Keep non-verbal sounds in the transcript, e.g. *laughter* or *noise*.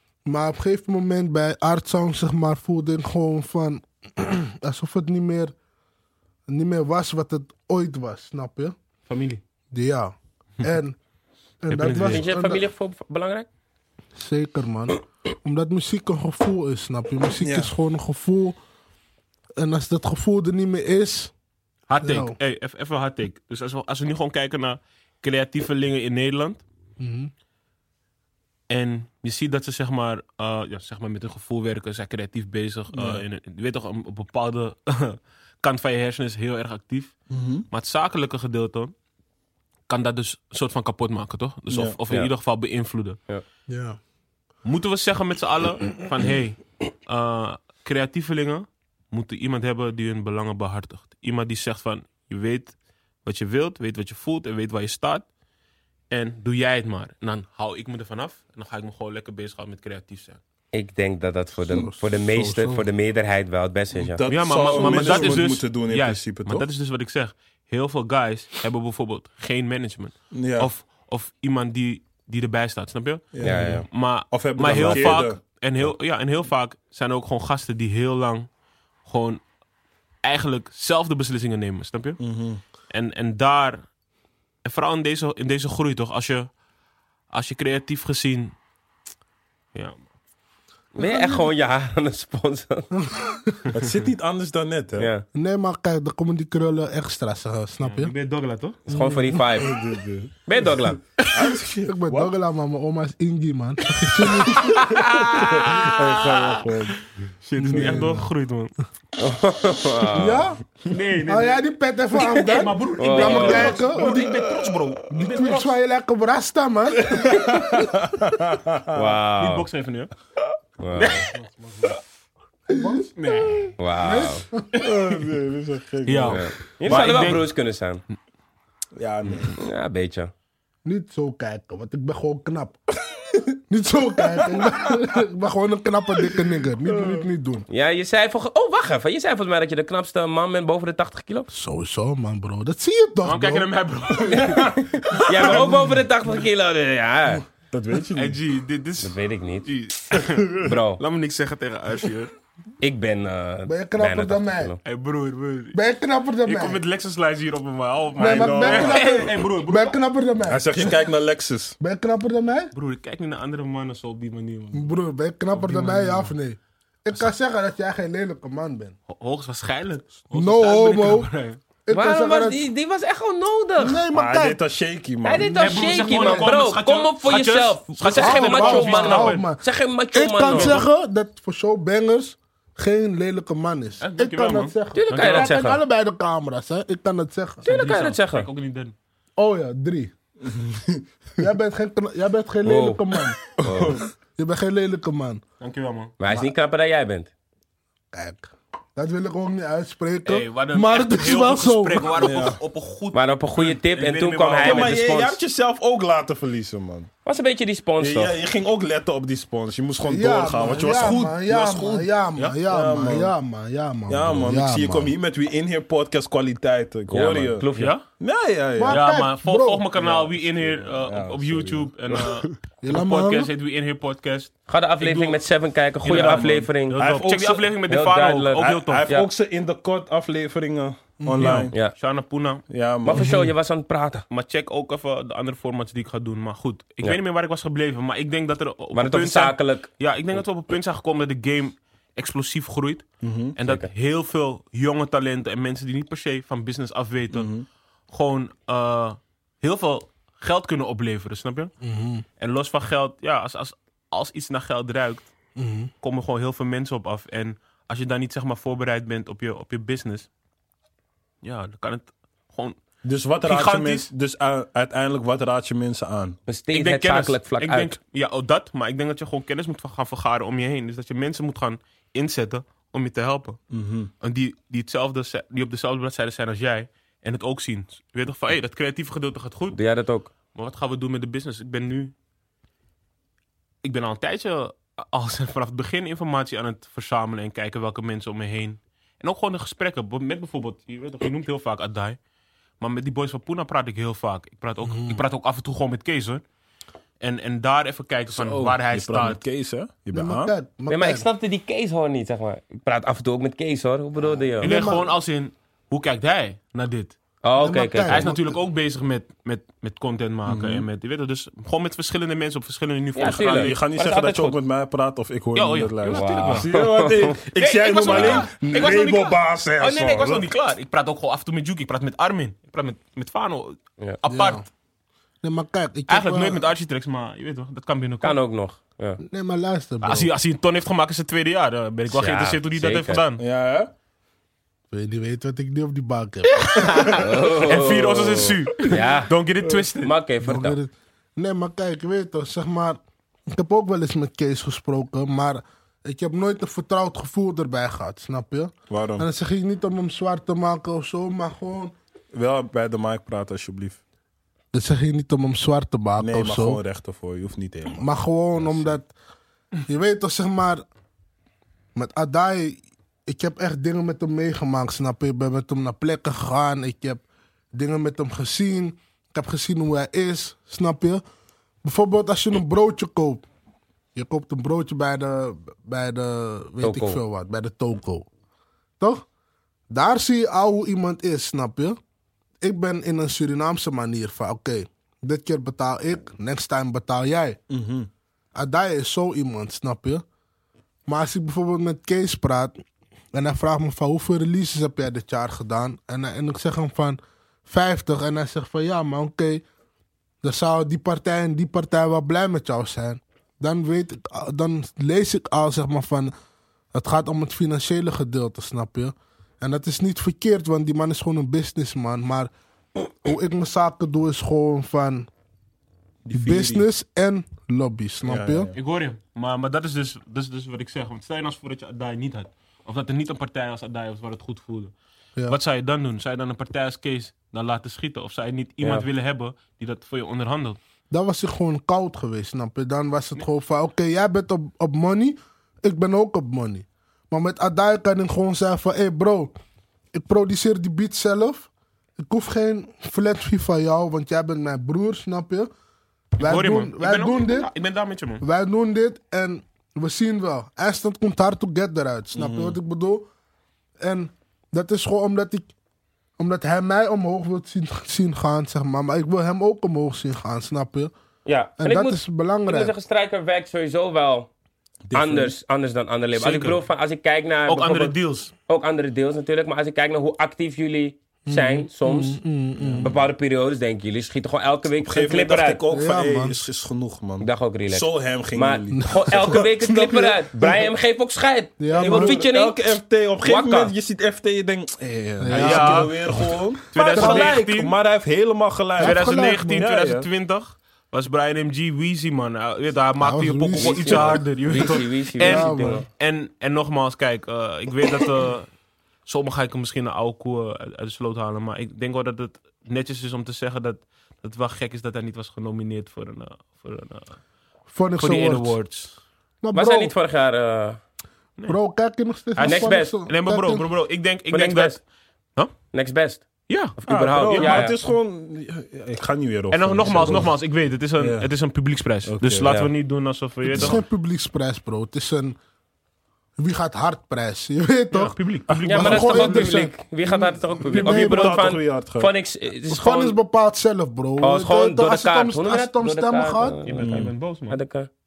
Maar op een gegeven moment bij Art Sound, zeg maar, voelde ik gewoon van... *clears throat* alsof het niet meer, niet meer was wat het ooit was, snap je? Familie. Ja. En, en het dat was... Vind je en dat- familiegevoel belangrijk? Zeker, man. *clears throat* Omdat muziek een gevoel is, snap je? Muziek Ja. is gewoon een gevoel. En als dat gevoel er niet meer is... Hard take. Nou. Hey, eff- even hard take. Dus als we, als we nu gewoon kijken naar creatievelingen in Nederland. En je ziet dat ze zeg maar, eh, ja, zeg maar met hun gevoel werken. Zijn creatief bezig. eh, in een- je weet toch, een, een bepaalde *laughs* kant van je hersenen is heel erg actief. Mhm. Maar het zakelijke gedeelte kan dat dus een soort van kapot maken, toch? Dus of, Ja. of in Ja. ieder geval beïnvloeden. Ja. Moeten we zeggen met z'n allen van... Hé, hey, eh, creatievelingen moeten iemand hebben die hun belangen behartigt. Iemand die zegt van... Je weet wat je wilt, weet wat je voelt en weet waar je staat. En doe jij het maar. En dan hou ik me ervan af. En dan ga ik me gewoon lekker bezighouden met creatief zijn. Ik denk dat dat voor de, voor de meeste, voor de meerderheid wel het beste is. Ja. Dat Ja, maar, maar, maar, maar dat is dus... moeten doen in juist, principe, Maar toch? dat is dus wat ik zeg. Heel veel guys hebben bijvoorbeeld geen management. ja. Of, of iemand die, die erbij staat, snap je? Ja, ja. Maar, Of hebben maar dan heel verkeerde. vaak. En heel, ja, en heel vaak zijn er ook gewoon gasten die heel lang gewoon Mhm. eigenlijk zelf de beslissingen nemen, snap je? En, en daar En vooral in deze, in deze groei toch, als je, als je creatief gezien... Ja, Ben je echt gewoon je haar aan het sponsoren? Het zit niet anders dan net, hè? Ja. Nee, maar kijk, dan komen die krullen extra's, eh, snap je? ik ben Douglas toch? Het is gewoon voor die vibe. Ben je Douglas? Ik ben Douglas, maar mijn oma is Ingi, man. Shit, is niet echt doorgegroeid, man. Ah. *laughs* Ja? Nee, nee, Hou jij die pet even af, dan? maar broer, ik Oh. ben, Laat me kijken. Oh, die ik ben trots, bro. Ik ben tweaks trots. van je lekker brasta, man. Niet Wauw. boksen even nu, hè? Wauw. Nee. Wauw. nee, dat is echt gek. Ja. Ja. Jullie Maar ik zouden wel denk- broers kunnen zijn. Ja, nee. Ja, een beetje. Niet zo kijken, want ik ben gewoon knap. *laughs* niet zo kijken. *laughs* Ik ben, ik ben gewoon een knappe, dikke nigger. Niet, niet, niet doen. Ja, je zei volgens... Oh, wacht even. Je zei volgens mij dat je de knapste man bent boven de 80 kilo. Sowieso, man, bro. Dat zie je toch, Dan bro? kijk je naar mij, bro. Jij bent ook boven de 80 kilo. dus Ja, Dat weet je Hey, niet. G, dit is... dat weet ik niet. G. Bro, Laat me niks zeggen tegen Asje, hoor. ik ben... eh Ben je knapper bijna dan 80 mij? kilo. Hey, broer, broer. Ben je knapper dan Je komt mij? met Lexus Lines hier op me, maar oh my Nee, maar god. ben je knapper- Hey, broer, broer. Ben je knapper dan Hij mij? zegt, je kijkt naar Lexus. Ben je knapper dan mij? Broer, kijk niet naar andere mannen zo op die manier, man. Broer, ben je knapper dan mij, ja of nee? Ik kan zeggen dat jij geen lelijke man bent. Ho- Hoogstwaarschijnlijk. No Hoogstwaarschijnlijk ben ik homo. knapper, hè. Ik kan Waarom zeggen was dat... die... Die was echt gewoon nodig. Nee, maar Maar hij kijk. deed dat shaky, man. Hij deed al Nee, broer, zeg shaky, gewoon man. gewoon, Bro, schatje. kom op voor Schatjes, jezelf. schatjes, zeg geen hou macho ervan, man, hou man. ervan. Zeg geen macho Ik man. kan man. nou. zeggen dat voor show bangers geen lelijke man is. Eh, Ik dankjewel, kan dat man. zeggen. Tuurlijk kan je Ik dat kijk zeggen. allebei de camera's, hè. Ik kan dat zeggen. Tuurlijk kan je Zo, dat zeggen. Kijk ook niet dan. Oh ja, *laughs* drie. jij, bent geen, kna- jij bent geen Wow. lelijke *laughs* man. Je bent geen lelijke man. Dankjewel, man. Maar hij is niet knapper dan jij bent. Kijk, dat wil ik ook niet uitspreken. Hey, we hadden maar echt het een is heel wel goed zo. gesprek. We waren op een- op een goed... Maar op een goede tip Ik en weet toen niet kwam meer hij Ja, waarom. met maar de je, je hebt spons. jezelf ook laten verliezen, man. Was een beetje die spons Je, toch? je- je ging ook letten op die spons. Je moest gewoon doorgaan, man, want je was ja, goed. man, je ja, was man, goed. Ja, man, ja, Ja, man, man. ja, man, ja, man. Ja, bro, man. ik zie je kom hier met wie in hier podcast kwaliteit. Ik Ja, hoor man. je. Klopt je. Ja? Ja, ja, ja. Maar- Ja, Kijk, maar volg, bro. volg mijn kanaal, Wie In Here, eh, Ja, op, op sorry, YouTube. En *laughs* eh laat de me hangen. podcast heet Wie In Here Podcast. Ga de aflevering doe- met Seven kijken. Goede Inderdaad, aflevering. Heel Hij dope. heeft ook Check die zo- aflevering met de heel vader duidelijk. ook. Ook Hij, heel hij tof. heeft Ja. ook zijn in de kort afleveringen Mhm. online. Ja, Ja. Shana Puna. Maar man. voor show, je was aan het praten. Maar check ook even de andere formats die ik ga doen. Maar goed, ik Ja. weet niet meer waar ik was gebleven. Maar ik denk dat er op Maar een het over punt zijn, zakelijk. Ja, ik denk dat we op een punt zijn gekomen dat de game explosief groeit. en dat heel veel jonge talenten en mensen die niet per se van business afweten, gewoon eh, heel veel geld kunnen opleveren, snap je? En los van geld, ja, als, als, als iets naar geld ruikt, komen gewoon heel veel mensen op af. En als je daar niet zeg maar voorbereid bent op je, op je business, ja, dan kan het gewoon. Dus, wat raad je Gigantisch. mensen, dus u- uiteindelijk, wat raad je mensen aan? Besteed het zakelijk vlak ik uit. Denk, ja, oh, dat. Maar ik denk dat je gewoon kennis moet van- gaan vergaren om je heen. Dus dat je mensen moet gaan inzetten om je te helpen. En die, die, hetzelfde, zi- die op dezelfde bladzijde zijn als jij. En het ook zien. Je Weet toch van, hé, dat creatieve gedeelte gaat goed. Doe jij dat ook? Maar wat gaan we doen met de business? Ik ben nu... Ik ben al een tijdje al *laughs* vanaf het begin informatie aan het verzamelen. En kijken welke mensen om me heen. En ook gewoon de gesprekken. Bo- Met bijvoorbeeld, je, weet toch, je noemt heel vaak Adai. Maar met die boys van Puna praat ik heel vaak. Ik praat ook, Mhm. ik praat ook af en toe gewoon met Kees hoor. En, en daar even kijken van Oh, waar hij je praat met staat. Kees, hè? Je Nee, bent maar aan. kijk, maar Nee, maar ik kijk. snapte die Kees hoor niet, zeg maar. Ik praat af en toe ook met Kees hoor. Hoe bedoelde je? En Oh, dan gewoon als in, hoe kijkt hij naar dit? oké, maar oké. kijk. Hij is Ja. natuurlijk ook bezig met, met, met content maken. Mhm. en met, je weet het, dus gewoon met verschillende mensen op verschillende niveaus. tuurlijk. Je Maar gaat niet het is zeggen dat altijd je ook goed. met mij praat of ik hoor Ja, je oh in ja. het lijst. Ja, natuurlijk wel. Zie je wat *laughs* ik... Ik Nee, zei, ik was noem nog alleen niet klaar. Ik was nog niet Rebo-baas, hè, Oh nee, nee, ik was zo. nog niet klaar. Ik praat ook gewoon af en toe met Juki. Ik praat met Armin. Ik praat met, met Fano. Ja. Apart. Nee, maar kijk. Ik heb, Eigenlijk eh, nooit met Architects, maar je weet toch, dat kan binnenkort. Kan ook nog. Ja. Nee, maar luister, bro. Als hij, als hij een ton heeft gemaakt in zijn tweede jaar, dan ben ik wel Ja, geïnteresseerd hoe hij dat heeft zeker. gedaan. Ja, hè? Weet je niet weten wat ik nu op die bank heb? En vier osses is su. Oh. Ja. Don't get it twisted. Maar oké, Ik weet vertel. het- Nee, maar kijk, je weet toch, zeg maar... Ik heb ook wel eens met Kees gesproken, maar... Ik heb nooit een vertrouwd gevoel erbij gehad, snap je? En Waarom? dat zeg ik niet om hem zwart te maken of zo, maar gewoon... Wel bij de mic praten, alsjeblieft. Dat zeg ik niet om hem zwart te maken Nee, of maar Oh, zo. gewoon recht ervoor. Je hoeft niet helemaal. Maar gewoon omdat, je weet toch, zeg maar, met Adai, ik heb echt dingen met hem meegemaakt, snap je? Ik ben met hem naar plekken gegaan, ik heb dingen met hem gezien, ik heb gezien hoe hij is, snap je? Bijvoorbeeld als je een broodje koopt, je koopt een broodje bij de, bij de weet Toko. ik veel wat, bij de toko, toch? Daar zie je al hoe iemand is, snap je? ik ben in een Surinaamse manier van oké, dit keer betaal ik, next time betaal jij. Adai is zo iemand, snap je? Maar als ik bijvoorbeeld met Kees praat en hij vraagt me van hoeveel releases heb jij dit jaar gedaan? En, hij- en ik zeg hem van 50 en hij zegt van ja, maar oké, dan zou die partij en die partij wel blij met jou zijn. Dan, weet ik, al- dan lees ik al zeg maar van het gaat om het financiële gedeelte, snap je? En dat is niet verkeerd, want die man is gewoon een businessman. Maar *clears throat* hoe ik mijn zaken doe is gewoon van business en lobby, snap je? Ik hoor je. Maar, maar dat is dus, dat is dus wat ik zeg. Want stel je nou eens voor dat je Adai niet had. Of dat er niet een partij als Adai was waar het goed voelde. Ja. Wat zou je dan doen? Zou je dan een partij als Kees dan laten schieten? Of zou je niet iemand Ja. willen hebben die dat voor je onderhandelt? Dan was ik gewoon koud geweest, snap je? Dan was het gewoon van, oké, jij bent op, op money, ik ben ook op money. Maar met Adai kan ik gewoon zeggen van, hé hey bro, ik produceer die beat zelf. Ik hoef geen flat fee van jou, want jij bent mijn broer, snap je? Wij hoor je, man. doen, Ik wij ben ook- doen ik ben dit daar- Ik ben daar met je, man. Wij doen dit en we zien wel. Aston komt hard to get eruit. Snap Mhm. je wat ik bedoel? En dat is gewoon omdat ik omdat hij mij omhoog wil zien, zien gaan, zeg maar. Maar ik wil hem ook omhoog zien gaan, snap je? Ja, En, ik dat moet- is Ik moet belangrijk. zeggen, strijker werkt sowieso wel anders, anders dan andere labels. Als ik, Zeker. bedoel, van, als ik kijk naar Ook andere bijvoorbeeld- deals. ook andere deals natuurlijk, maar als ik kijk naar hoe actief jullie Mm, zijn soms, bepaalde periodes denken jullie, schieten gewoon elke week Op een een gegeven clip moment dacht eruit. ik ook van, Ja, hey, man. is, is genoeg, man. Ik dacht ook relax. Zo hem ging maar *laughs* jullie. gewoon elke *laughs* week een Snap clip je? eruit. Brian geeft ook scheid. Ja, je wilt man. featuring. Elke *laughs* FT, op een gegeven Wakka. moment, je ziet FT, je denkt, hey, eh, hij is Ja. een keer weer gewoon. Maar hij heeft 2019. gelijk, maar hij heeft helemaal gelijk. Hij heeft gelijk, 2019, man. Ja, ja. 2020 was Brian MG Weezy, man. Hij, weet je, hij maakte was je pokken Weezy, gewoon iets ja. harder. Je weet Weezy, toch? Weezy, en, Weezy, Ja, man. en, en nogmaals, kijk, eh, ik weet dat eh sommigen ga ik hem misschien een oude koe eh, uit de sloot halen. Maar ik denk wel dat het netjes is om te zeggen dat, dat het wel gek is dat hij niet was genomineerd voor, een, eh, voor, een, eh, Vond ik voor zo die Ed woord. Awards. Was Maar Nou, bro, hij niet vorig jaar? eh, bro, kijk je nog steeds Ah, naar next Phonics best. Award? Nee, maar Kijk bro, je- bro, bro, ik denk, ik Next denk dat... Best. Huh? next best. Ja, Of überhaupt. bro, ja, maar ja. het is gewoon... ja, Ik ga niet weer op. eh, En nog, nogmaals, nogmaals, ik weet, het is een, Ja. het is een publieksprijs. Oké, dus laten ja. we niet doen alsof we... je weet Het is toch- geen publieksprijs, bro. Het is een... Wie gaat hard prijs? *laughs* Je weet Ja, toch? publiek. publiek Ja, maar Maar dat is toch gewoon ook publiek? interessant. Wie gaat daar toch ook publiek? Nee, Of je maar bedoelt dat toch van, weer hard gaat. van niks, het is Het gewoon is gewoon bepaald zelf, bro. oh, het is gewoon Toch, door de als het om- kaart. Hoe noem je Als dat? het om Door de stemmen kaart, gaat, eh, Je bent, je bent boos, man. uit elkaar.